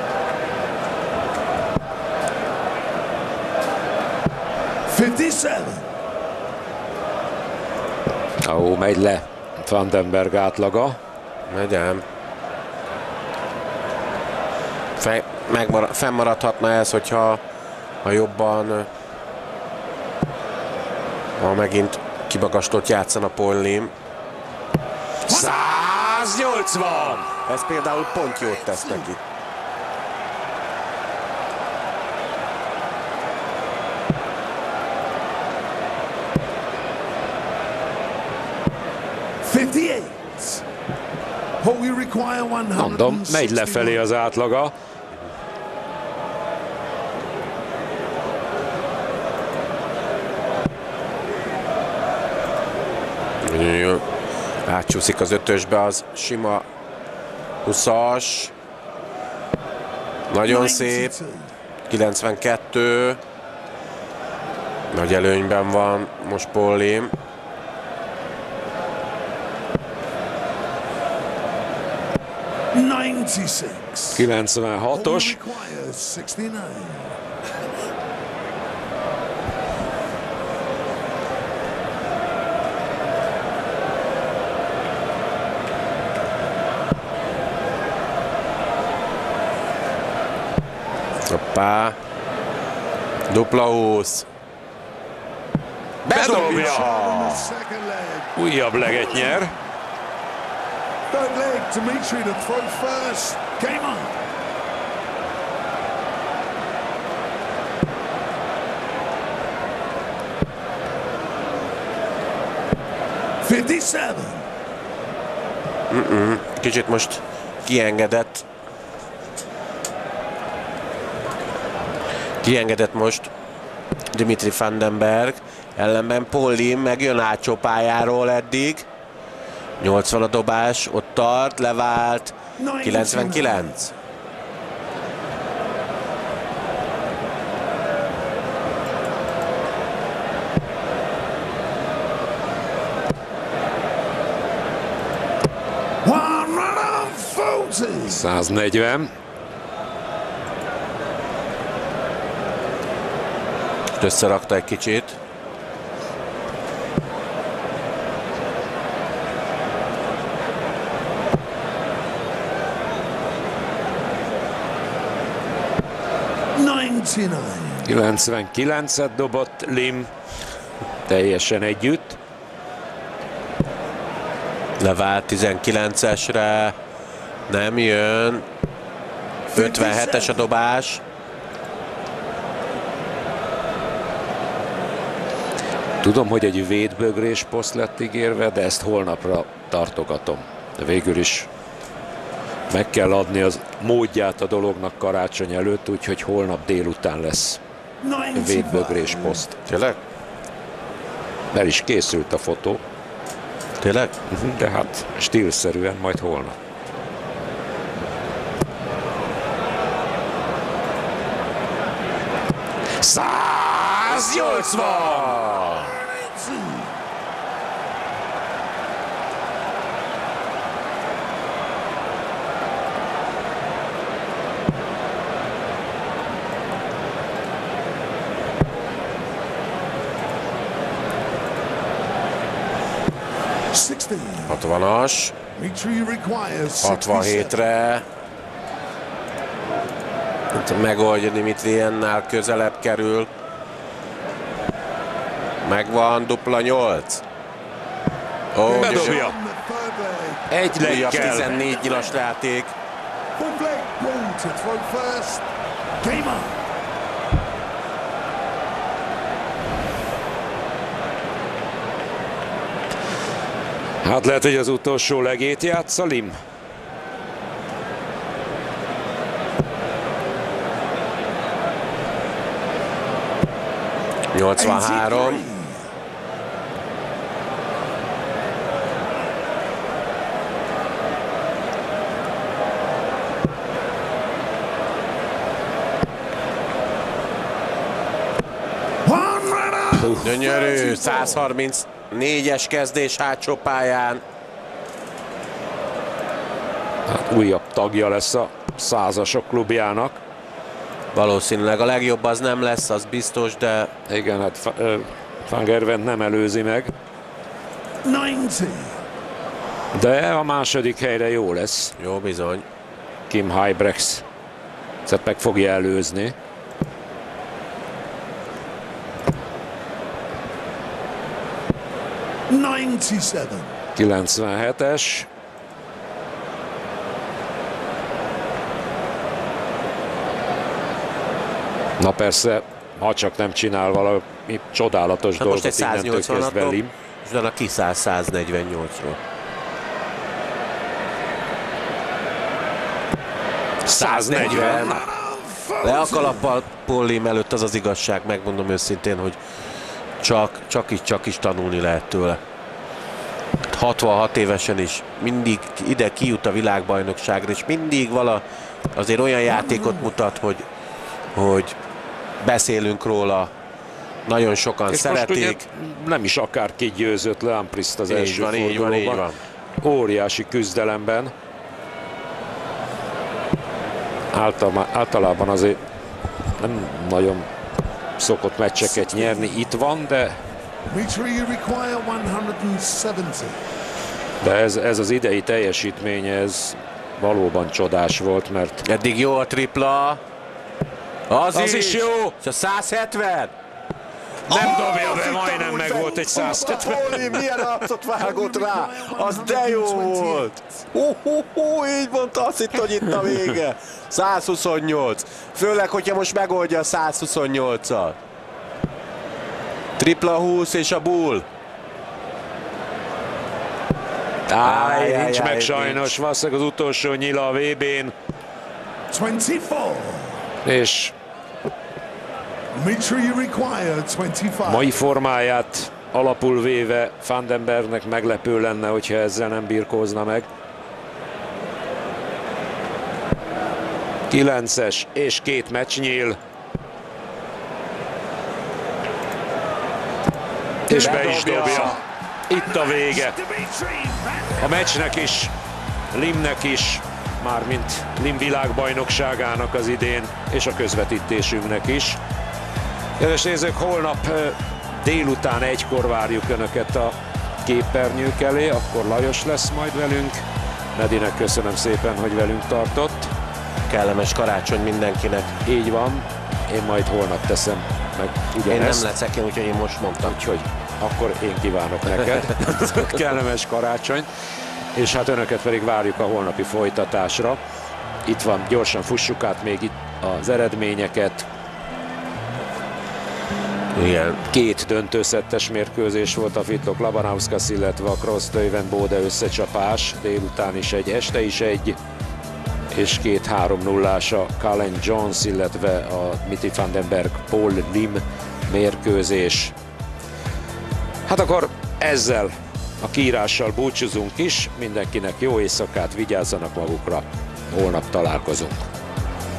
Fifty-seven. Ó, megy le Vandenberg átlaga. Megyem. Fe, megmara, fennmaradhatna ez, hogyha ha jobban ha megint kibakastott játszana Paul Lim. 180! Ez például pont jót tesz neki. Fifty-eight. We require one Mondom, megy lefelé az átlaga. Nagyon. Átcsúszik az ötösbe, az sima 20-as. Nagyon szép. 92. Nagy előnyben van most Paul Lim. Ninety-six. 96-os. Hoppá. Dupla 20. Bedobja! Újabb leget nyer. Third leg. Dimitri to throw first. Game on. Fifty-seven. Kicsit most kiengedett. Kiengedett most Dimitri Vandenberg. Ellenben Paul Lim megjön átsó pályáról eddig. 80 a dobás, ott tart, levált. 99. One run Most összerakta egy kicsit. Ninety-nine. dobott Lim, teljesen együtt. Levált 19-esre, nem jön. 57-es a dobás. Tudom, hogy egy védbögrés poszt lett ígérve, de ezt holnapra tartogatom. De végül is meg kell adni az módját a dolognak karácsony előtt, úgyhogy holnap délután lesz védbögrés poszt. Tényleg? El is készült a fotó, Tényleg? de hát stílszerűen majd holnap. Száznyolcvan! Sixty. 60-as. Victory requires 67. 67-re. Itt megoldja Dimitriennál közelebb kerül. Megvan, dupla 8. Ó, Bedobja. On the third leg. Egy leggel. 14 nyilas játék. Hát lehet, hogy az utolsó legét játsza Lim. Nyolcvanhárom. One runner. Gyönyörű, 134-es kezdés hátsó pályán. Hát újabb tagja lesz a százasok klubjának. Valószínűleg a legjobb az nem lesz, az biztos, de Igen, hát Fa- ö, Van Gervent nem előzi meg, 90. de a második helyre jó lesz. jó bizony. Kim Hybrex tehát meg fogja előzni. 97-es. Na persze, ha csak nem csinál valami csodálatos Hát most dolgot egy innentől 180 kezdve Lim. és utána kiszáll 148-ról. 140. Le a kalappal Paulim előtt az az igazság, megmondom őszintén, hogy csak, csak is, csak is tanulni lehet tőle. 66 évesen is mindig ide kijut a világbajnokságra, és mindig vala azért olyan játékot mutat, hogy, hogy beszélünk róla, nagyon sokan És most ugye szeretik. nem is akárki győzött le Ampriszt az Így első van, így van, így van. Óriási küzdelemben. Általában, általában azért nem nagyon szokott meccseket nyerni. Itt van, de, Victory require 170. de ez, ez az idei teljesítménye, ez valóban csodás volt, mert Eddig jó a tripla. Az, Az is jó. És a 170. nem dobja be, majdnem meg volt egy 170. Poli, milyen arcot vágott rá! Az de jó volt! Hú, hú, hú, így mondta, azt hitt, hogy itt a vége. 128. Főleg, hogyha most megoldja a 128-al. Tripla 20 és a bull. Áj, Áj, nincs áj, meg áj, sajnos, valószínűleg az utolsó nyila a VB-n, 24. és Victory required 25. mai formáját alapul véve Vandenbergnek meglepő lenne, hogyha ezzel nem birkózna meg. 9-es és két meccsnyíl. És be is dobja. Itt a vége. A meccsnek is, Limnek is, mármint Lim világbajnokságának az idén, és a közvetítésünknek is. Kedves nézők, holnap délután egykor várjuk Önöket a képernyők elé, akkor Lajos lesz majd velünk. Medinek köszönöm szépen, hogy velünk tartott. Kellemes karácsony mindenkinek. Így van, én majd holnap teszem meg Én ugyanezt. nem leszek én, úgyhogy én most mondtam. Úgyhogy akkor én kívánok neked kellemes karácsonyt, és hát önöket pedig várjuk a holnapi folytatásra. Itt van, gyorsan fussuk át még itt az eredményeket. Igen. Két döntőszettes mérkőzés volt a Fitlok Labanauskas, illetve a Cross Töyven Bóde összecsapás. Délután is egy, este is egy, és két 3 0 a Cullen Jones, illetve a Mitty Vandenberg Paul Lim mérkőzés. Hát akkor ezzel a kiírással búcsúzunk is. Mindenkinek jó éjszakát, vigyázzanak magukra. Holnap találkozunk.